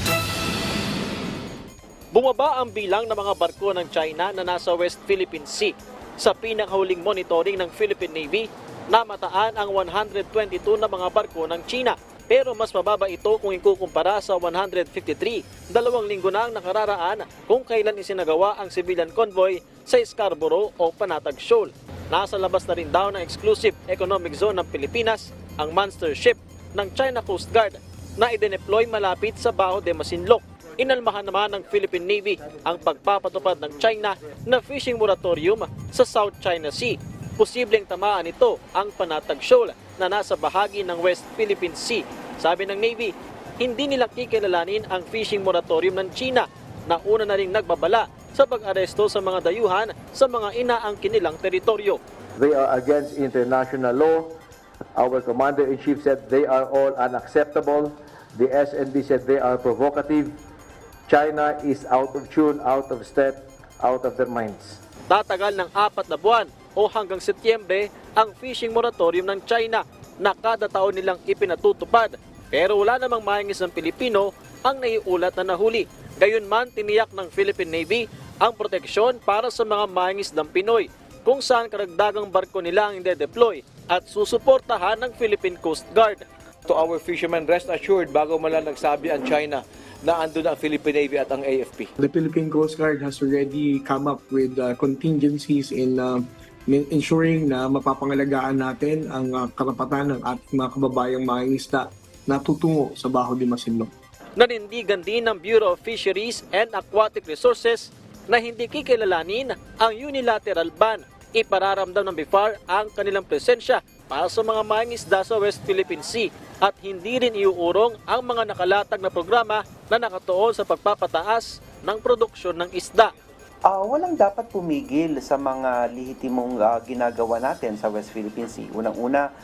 Bumaba ang bilang ng mga barko ng China na nasa West Philippine Sea. Sa pinakahuling monitoring ng Philippine Navy, namataan ang 122 na mga barko ng China. Pero mas mababa ito kung ikukumpara sa 153, dalawang linggo na ang nakararaan kung kailan isinagawa ang civilian convoy sa Scarborough o Panatag Shoal. Nasa labas na rin daw ng exclusive economic zone ng Pilipinas ang monster ship ng China Coast Guard na idineploy malapit sa Baho de Masinloc. Inalmahan naman ng Philippine Navy ang pagpapatupad ng China na fishing moratorium sa South China Sea. Posibleng tamaan nito ang Panatag Shoal na nasa bahagi ng West Philippine Sea. Sabi ng Navy, hindi nila kikilalanin ang fishing moratorium ng China na una na ring nagbabala sa pag-aresto sa mga dayuhan sa mga inaangkin nilang teritoryo. They are against international law. Our commander-in-chief said they are all unacceptable. The SND said they are provocative. China is out of tune, out of step, out of their minds. Tatagal ng apat na buwan o hanggang Setyembre ang fishing moratorium ng China na kada taon nilang ipinatutupad. Pero wala namang mahingis ng Pilipino ang naiulat na nahuli. Gayunman, tiniyak ng Philippine Navy ang proteksyon para sa mga mahingis ng Pinoy kung saan karagdagang barko nila ang inde-deploy at susuportahan ng Philippine Coast Guard. To our fishermen, rest assured bago man lang nagsabi ang China na andun ang Philippine Navy at ang AFP. The Philippine Coast Guard has already come up with uh, contingencies in uh, ensuring na mapapangalagaan natin ang uh, karapatan ng ating mga kababayang mangingisda na tutungo sa Baho de Masinloc. Nanindigan din ng Bureau of Fisheries and Aquatic Resources na hindi kikilalanin ang unilateral ban. Ipararamdam ng BIFAR ang kanilang presensya para sa mga mangingisda sa West Philippine Sea at hindi rin iuurong ang mga nakalatag na programa na nakatuon sa pagpapataas ng produksyon ng isda. Ah, walang dapat pumigil sa mga lehitimong ah, ginagawa natin sa West Philippine Sea. Unang-una,